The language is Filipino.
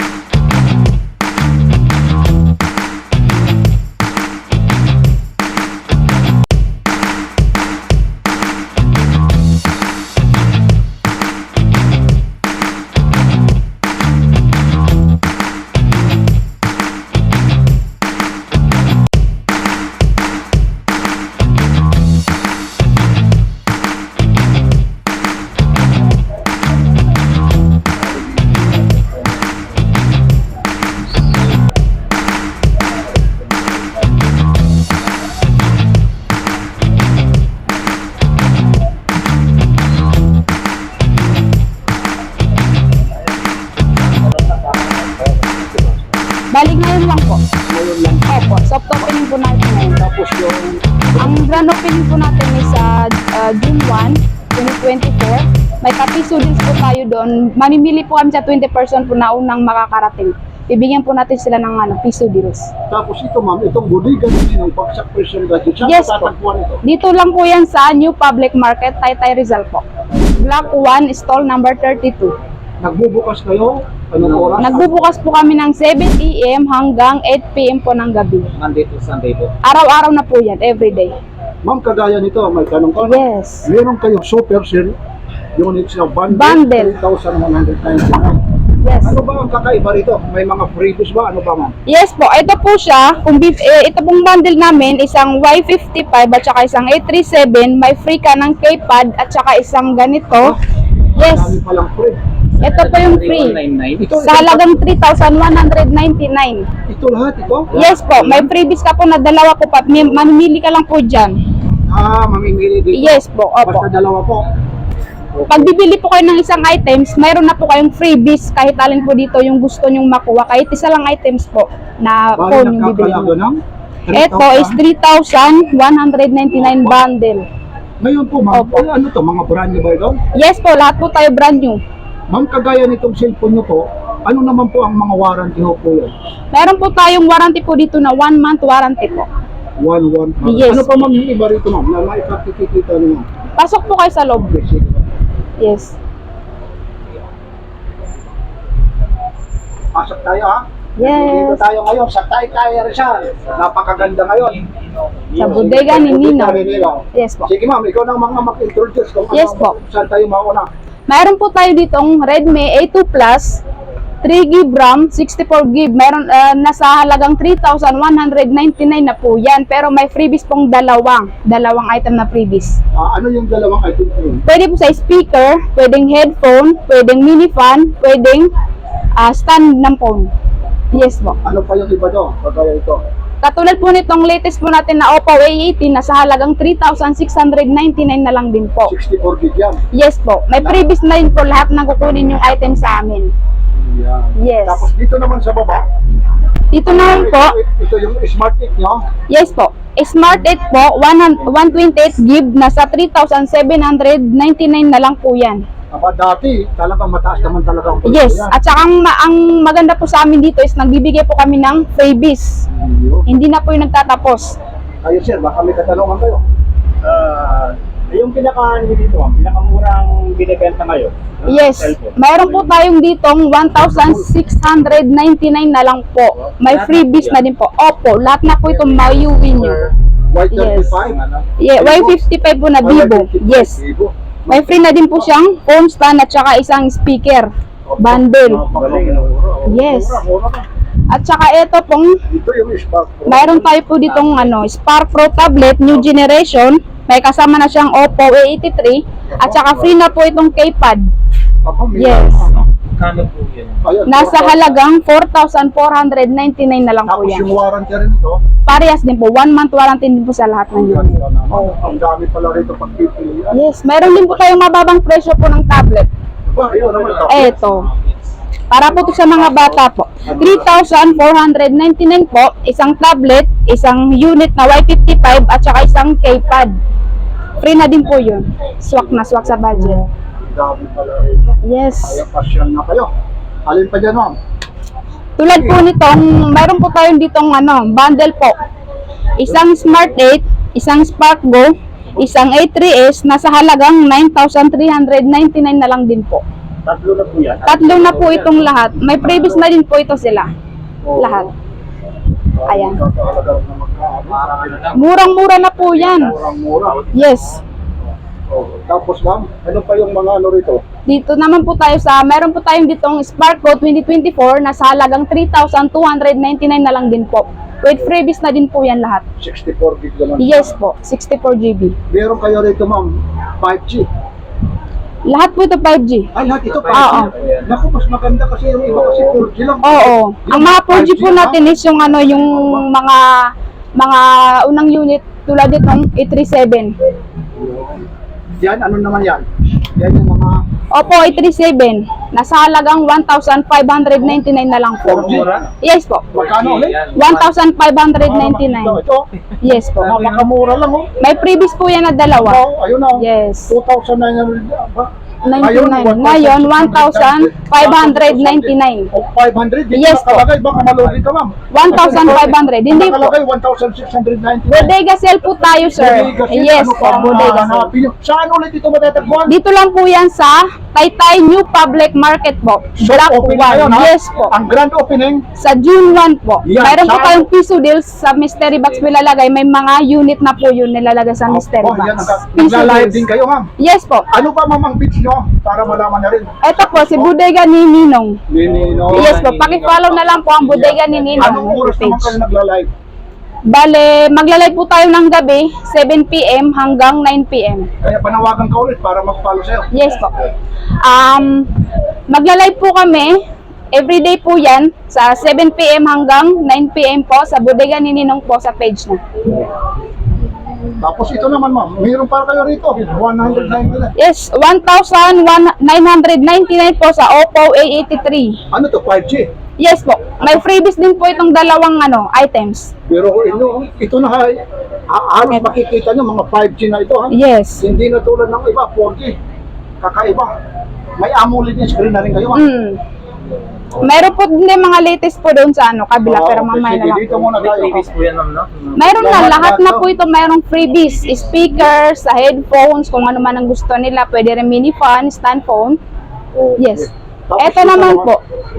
Bali ngayon lang po. Ngayon lang? Opo, soft po natin ngayon. Tapos yung... Ang grand opening po natin is uh, uh, June 1, 2024. May copy students po tayo doon. Mamimili po kami sa 20 person po na unang makakarating. Bibigyan po natin sila ng ano, piso deals. Tapos ito ma'am, itong buligan ninyo, pagsak presyon gadget, saan yes, matatagpuan ito? Dito lang po yan sa New Public Market, Taytay Rizal po. Block 1, stall number 32. Nagbubukas kayo? Anong oras? Nagbubukas po kami ng 7 a.m. hanggang 8 p.m. po ng gabi. Monday to Sunday po. Araw-araw na po yan, everyday. Ma'am, kagaya nito, may tanong ko. Yes. Meron kayong super sale units na bundle, Bundle. 3,199. Yes. Ano ba ang kakaiba rito? May mga freebies ba? Ano ba ma'am? Yes po, ito po siya. Kung bif- eh, ito pong bundle namin, isang Y55 at saka isang A37, may free ka ng K-pad at saka isang ganito. Yes, Dami palang free. Ito po yung free. 3199. Ito, Sa halagang 3,199. ito lahat ito? Yes po, may freebies ka po na dalawa po pa. Mamimili ka lang po dyan. Ah, mamimili dito. Yes po, opo. Basta dalawa po. Pag bibili po kayo ng isang items, mayroon na po kayong freebies kahit alin po dito yung gusto nyong makuha. Kahit isa lang items po na Bali phone yung bibili ng Ito is 3,199 bundle. Ngayon po ma'am, ano to, mga brand new ba ito? Yes po, lahat po tayo brand new. Ma'am, kagaya nitong cellphone nyo po, ano naman po ang mga warranty ho po yun? Meron po tayong warranty po dito na 1 month warranty po. One, one. Yes. Ano pa ma'am yung iba rito ma'am, na maipakikita nyo? Pasok po kayo sa loob. Okay, sige. Yes. Pasok tayo ha. Yes. Dito tayo ngayon sa Taytay Rizal. Napakaganda ngayon. Sa bodega ni Nino. ni Nino. Yes po. Sige ma'am, ikaw na ang mga mag-introduce kung Yes ano, po. saan tayo mauna. Meron po tayo ditong Redmi A2 Plus, 3 GB RAM, 64 GB. Meron ah, nasa halagang 3,199 na po yan. Pero may freebies pong dalawang, dalawang item na freebies. Ah, ano yung dalawang item po yun? Pwede po sa speaker, pwedeng headphone, pwedeng mini fan, pwedeng ah, stand ng phone. Yes po. Ano pa yung iba doon? Kagaya ito. Katulad po nitong latest po natin na Oppo A18 na sa halagang 3,699 na lang din po. 64 gig yan. Yes po. May freebies na rin po lahat ng kukunin yung item sa amin. Yan. Yes. Tapos dito naman sa baba, Dito naman po, ito, ito yung smart kit nyo. yes po. Smart 8 po, 100 128 GB na sa 3,799 na lang po yan. Aba dati, talagang mataas naman talaga ang presyo Yes. yan. At saka ang, ma- ang maganda po sa amin dito is nagbibigay po kami ng freebies. Ayun. Hindi na po yung nagtatapos. Ayun sir, baka may katanungan kayo. Ah, yung pinaka ano dito, ang pinakamurang binibenta ngayon. na Yes. cellphone. Mayroon po tayong ditong 1,699 na lang po. May freebies na din po. Opo, lahat na po ito maiuwi nyo. Y35. Yeah, Y55 po na Vivo. Yes. Vivo. May free na din po siyang phone stand at saka isang speaker. Bundle. Yes. At saka ito pong, mayroon tayo po ditong ano, Spark Pro tablet, new generation. May kasama na siyang Oppo A83. At saka free na po itong K-pad. Yes. Kano po yun? Ayun, Nasa mura. halagang 4,499 na lang po Tapos yan. yung warranty rin ito. Parehas din po. One month warranty din po sa lahat ng unit. Ganda naman. Ang dami pala rito pagpipilian. Yes, mayroon din po tayong mababang presyo po ng tablet. Ba, ayun naman. Eto. Para po to sa mga bata po. 3,499 po, isang tablet, isang unit na Y55 at saka isang K-pad. Free na din po yun. Swak na swak sa budget. Dami pala rito. Yes. Kaya pasyon na kayo. Alin pa dyan, ma'am? Tulad po nitong, mayroon po tayong ditong ano, bundle po. Isang Smart 8, isang Spark Go, isang A3s, nasa halagang 9,399 na lang din po. Tatlo na po yan. Tatlo na po itong lahat. May previous na din po ito sila. Lahat. Ayan. Murang-mura na po yan. Murang-mura. Yes. Oh, tapos ma'am, ano pa yung mga ano rito? Dito naman po tayo sa, meron po tayong ditong Spark Go 2024 na sa halagang 3,299 na lang din po. With freebies na din po yan lahat. 64 gig naman. Yes po, 64 GB. Meron kayo rito ma'am, 5G. Lahat po ito 5G. Ay, lahat ito 5G. Oo. Naku, mas maganda kasi yung iba kasi 4G lang. Oo. Ang mga 4G po ha? natin is yung ano, yung mga mga unang unit tulad itong A37. Yan, ano naman yan? Yan yung mga Oppo A37, nasa halagang 1,599 na lang po. 4G. Yes po. Magkano ulit? Yan. 1,599. Ito, Yes po. napakamura lang oh. May previous po yan na dalawa. Oh, ayun na. Yes. 2,900 ba? 99. Ngayon, 1,599. O 500? Hindi Yes po. nakalagay. Baka malugi ka ma'am. 1,500. Hindi po. Nakalagay 1,699. Bodega sale po tayo, sir. Bodega sale, Yes ano po, pa ang bodega sale. nyo? Saan ulit ito matatagpuan? Dito lang po yan sa Taytay New Public Market po. So, Block opening 1. ngayon, ha? Yes po. Ang grand opening, Sa June 1 po. Yan, Mayroon po sa- kayong piso deals sa mystery box nilalagay. May mga unit na po yun nilalagay sa mystery box. ang- Piso Magla-live deals. din kayo ma'am. Yes po. Ano ba mamang pitch nyo? Para malaman na rin. Ito po, si Bodega ni Ninong. Ninino. Yes po, pakifollow na lang po ang Bodega ni Ninong. Anong oras naman page. kayo nagla-live? Bale, magla-live po tayo ng gabi, 7pm hanggang 9pm. Kaya panawagan ka ulit para mag-follow sa'yo. Yes po. Um, magla-live po kami, everyday po yan, sa 7pm hanggang 9pm po, sa Bodega ni Ninong po sa page na. Tapos ito naman ma'am, mayroon para kayo rito. 199. Yes, 1,999 po sa Oppo A83. Ano to? 5G? Yes po. May freebies din po itong dalawang ano items. Pero ito, ito na ha, ha- halos makikita nyo mga 5G na ito ha. Yes. Hindi na tulad ng iba, 4G. Kakaiba. May AMOLED screen na rin kayo ha. Mm. Meron po din mga latest po doon sa ano, kabila, Oo, pero mamaya na lang dito muna tayo. previous po yan, ma'am, no? Mayroon na, Lahat- na po ito, mayroong freebies, speakers, headphones, kung ano man ang gusto nila, pwede rin mini fan, stand phone. Yes. Ito naman po,